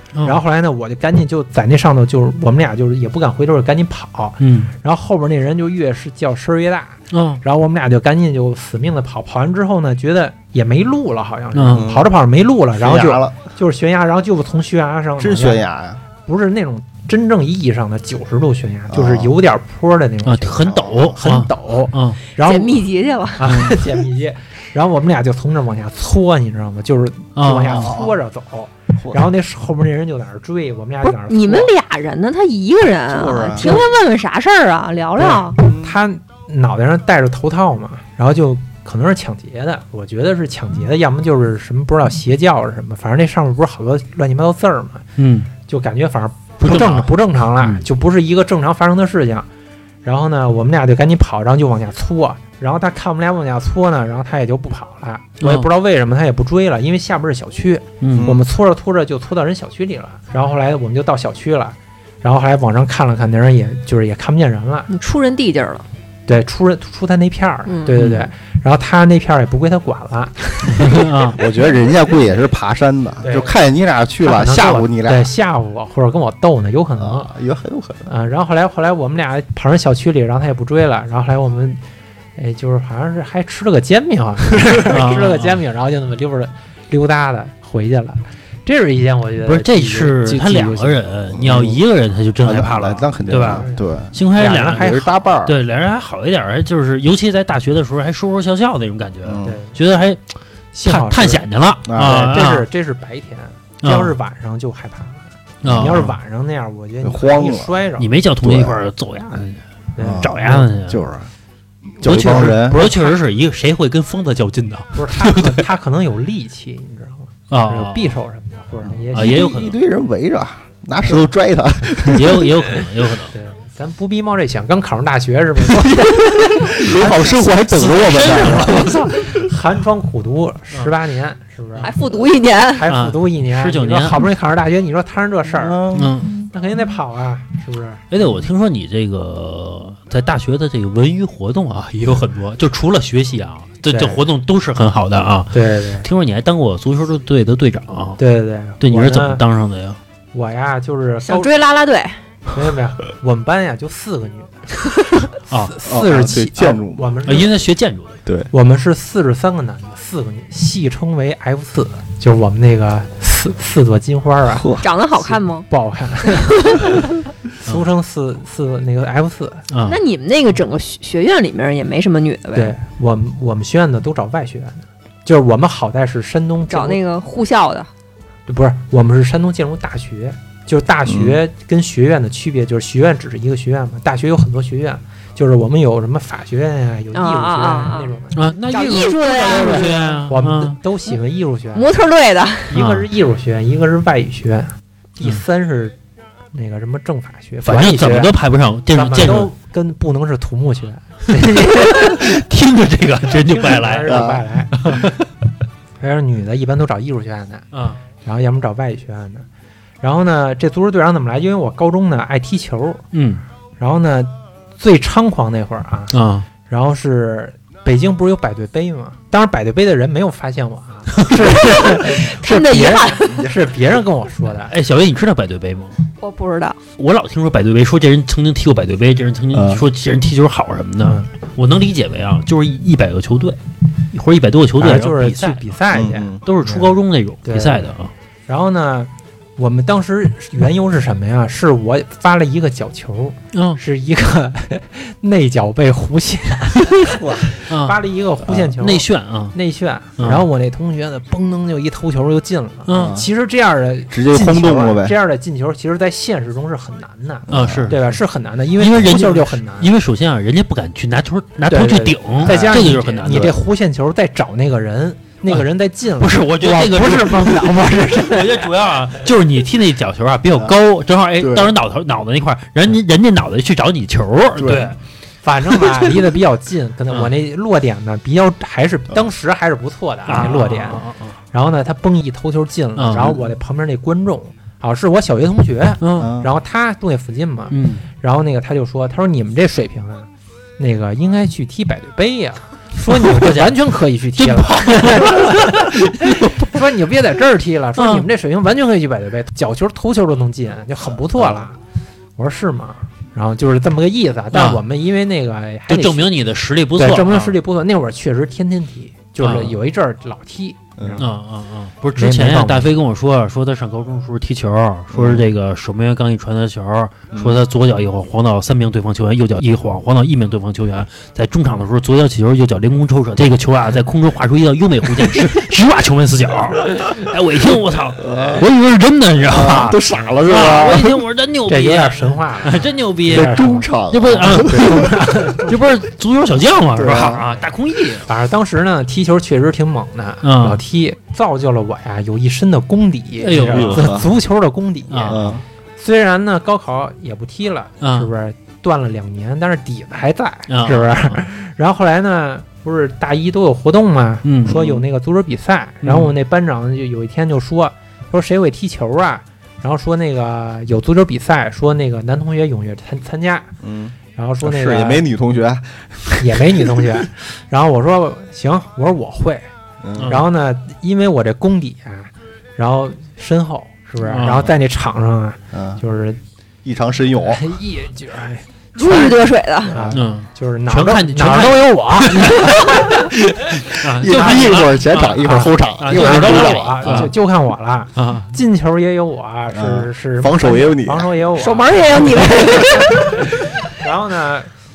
嗯然后后来呢，我就赶紧就在那上头，就是我们俩就是也不敢回头，就赶紧跑。嗯然后后边那人就越是叫声儿越大，啊然后我们俩就赶紧就死命的跑。跑完之后呢，觉得也没路了，好像是。嗯跑着跑着没路了，然后悬就嗯崖了，就是悬崖，然后就从悬崖上真悬，崖呀！不是那种真正意义上的九十度悬崖，哦就是有点坡的那种啊，悬崖，很陡，很陡。啊然后解 密集去了，啊，解密机，然后我们俩就从这儿往下搓，你知道吗？就是啊就往下啊搓着走，嚯然后那后边那人就在那儿追，我们俩不就是在那儿搓你们俩人呢？他一个人就是啊啊，停下问问啥事儿啊？聊聊，他脑袋上戴着头套嘛，然后就可能是抢劫的，我觉得是抢劫的，要么就是什么不知道邪教是什么，反正那上面不是好多乱七八糟字儿嘛，嗯就感觉反正不正正常不正常了，嗯就不是一个正常发生的事情。然后呢，我们俩就赶紧跑，然后就往下搓。然后他看我们俩往下搓呢，然后他也就不跑了。我也不知道为什么，他也不追了，因为下边是小区，嗯我们搓着搓着就搓到人小区里了。然后后来我们就到小区了，然后后来往上看了看，那人也就是也看不见人了，你出人地界儿了，对，出人出他那片儿，嗯对对对。然后他那片儿也不归他管了， 啊我觉得人家估计也是爬山的，对就看见你俩去他了，可能吓跟我唬你俩对，吓唬我或者跟我斗呢，有可能。啊，也很有可能。啊，然后后来后来我们俩跑上小区里，然后他也不追了，然后后来我们，哎，就是好像是还吃了个煎 饼，啊啊吃了个煎饼，然后就那么溜达溜达的回去了。这是一件我觉得不是，这记忆是 记他记忆两犹个人，你要一个人他就真害怕了，那肯定对的吧？对，幸亏俩俩人还也是搭伴儿，对俩人还好一点，还就是尤其在大学的时候还说说笑笑那种感觉，嗯新。对，觉得还幸好探是探，险去了啊啊，对，这是这是白天，啊要是晚上就害怕了。啊你要是晚上那样，我觉得你慌了容易摔着。你没叫同学一块儿揍丫的对啊找丫的去。就是不叫过一确帮实，人不过确实是一个谁会跟疯子较劲的不是他可能， 他可能有力气，你知道吗？就是有啊？匕首什么的，或者也啊许也有可能一堆人围着，拿石头拽他。也有也有可能，也有可能。对，咱不逼冒这险，刚考上大学是吧？美好生活还等着我们呢。寒窗苦读十八年，是不是？还复读一年， 还复读一年，啊19你说年好不容易考上大学，你说摊上这事儿，嗯嗯，那肯定得跑啊，是不是？哎，对，我听说你这个在大学的这个文娱活动啊，也有很多，就除了学习啊，这对这活动都是很好的啊。对对听说你还当过足球队的队长啊，对对对，你我是呢怎么当上的呀？我呀，就是想高追啦啦队，没有没有，我们班呀就四个女的，啊四四啊十对七哦建筑嘛我们啊，因为他学建筑的，我们是四十三个男的，四个女，戏称为 F 四，就是我们那个四四朵金花啊，呵，长得好看吗？不好看， 俗称四四那个 F 四。啊那你们那个整个学学院里面也没什么女的呗？对我们我们学院的都找外学院的，就是我们好在是山东找个。那个护校的，不是，我们是山东建筑大学，就是大嗯学跟学院的区别，就是学院只是一个学院嘛，大学有很多学院，就是我们有什么法学院呀、有艺术学院啊啊啊啊那种的。啊，那找艺艺术的呀艺术学院啊，我们啊都喜欢艺术学院，模特队的，一个是艺术学院，一个是外语学院，第嗯三是那个什么政法学、反管正理学怎么院，都排不上建怎筑么建筑都，跟不能是土木学院，听着这个 真就白听来啊着就外来。 还是女的，一般都找艺术学院的，啊然后要么找外语学院的。然后呢，这足球队长怎么来？因为我高中呢爱踢球，嗯然后呢，最猖狂那会儿啊，啊然后是北京不是有百队杯吗？当时百队杯的人没有发现 我啊，是是真的遗别憾，人是别人跟我 说的。哎，小薇，你知道百对杯吗？我不知道。我老听说百对杯，说这人曾经踢过百对杯，这人曾经嗯说这人踢球好什么的嗯，我能理解为啊，就是一百个球队或者一百多个球队，反正然后哎就是比去赛比赛去，嗯都是初高中那种对比赛的啊，然后呢，我们当时缘由是什么呀？是我发了一个角球，嗯是一个 内角被弧线，啊，发了一个弧线球，内旋啊，内旋。嗯然后我那同学呢，嘣噔就一头球就进了。嗯其啊实这样的直接轰动了进球啊这呗。样的进球，其实在现实中是很难的。啊是，对吧？是很难的，因为因为人弧家球就很难，因为首先啊，人家不敢去拿球拿头对对去对顶，再加上这个你就是很难你的。这弧线球再找那个人，那个人再进了。不是，我觉得这个不是方向，不是，我觉得主要啊，就是你踢那角球嗯啊比较高，正好哎对到人脑头脑袋那块儿，人家人家脑袋去找你球，对对，反正 吧，离得比较近，可啊能我那落点呢比较还是当时还是不错的啊，那落点。然后呢，他嘣一头球进了，啊然后我那旁边那观众，好、是我小学同学，嗯嗯然后他住那附近嘛，嗯，然后那个他就说，他说你们这水平啊，那个应该去踢百对杯 呀、说你们这完全可以去踢了， 说你别在这儿踢了，说嗯你们这水平完全可以去百对杯，角球、头球都能进，就很不错了。我说是吗？然后就是这么个意思啊。但啊是我们因为那个还就得证明你的实力不错对，，证明啊实力不错。那会儿确实天天踢，就是啊有一阵儿老踢。啊嗯啊啊！不是没之没嗯前呀办法大飞跟我说，说他上高中的时候踢球，说是这个守门员刚一传他球，嗯说他左脚一晃晃到三名对方球员，右脚一晃晃到一名对方球员，在中场的时候左脚起球，右脚凌空抽射，这个球啊在空中划出一道优美弧线，直直挂球门死角。哎，我一听我操，嗯我以为是真的，你知道吧？都傻了是啊我吧？一听我说真牛这有逼，点神话了。真牛逼，在中场这不是啊，这不是足球小将吗？是吧？对啊啊，大空翼，反正当时呢，踢球确实挺猛的，嗯老踢，造就了我呀有一身的功底，哎呦你知道吗哎呦足球的功底。啊嗯虽然呢高考也不踢了，嗯是不是断了两年，但是底子还在，嗯是不是？然后后来呢，不是大一都有活动嘛，嗯说有那个足球比赛，嗯然后我那班长就有一天就说说谁会踢球啊？然后说那个有足球比赛，说那个男同学踊跃参参加，嗯，然后说那个是也没女同学， 也没女 同学，然后我说行，我说我会，嗯然后呢，因为我这功底啊，然后深厚是不是？嗯然后在那场上啊，嗯，就是异常神勇， 一就是哎如鱼得水的，啊，嗯就是哪全儿都看见哪儿全看都 有我，啊，一就一你会儿前场，一会儿后场啊，一就会儿哪儿中都有场，嗯我，就就看我了。啊，进球也有我，嗯是是防守也有你防守也有我，守门儿也有你 呗。然后呢，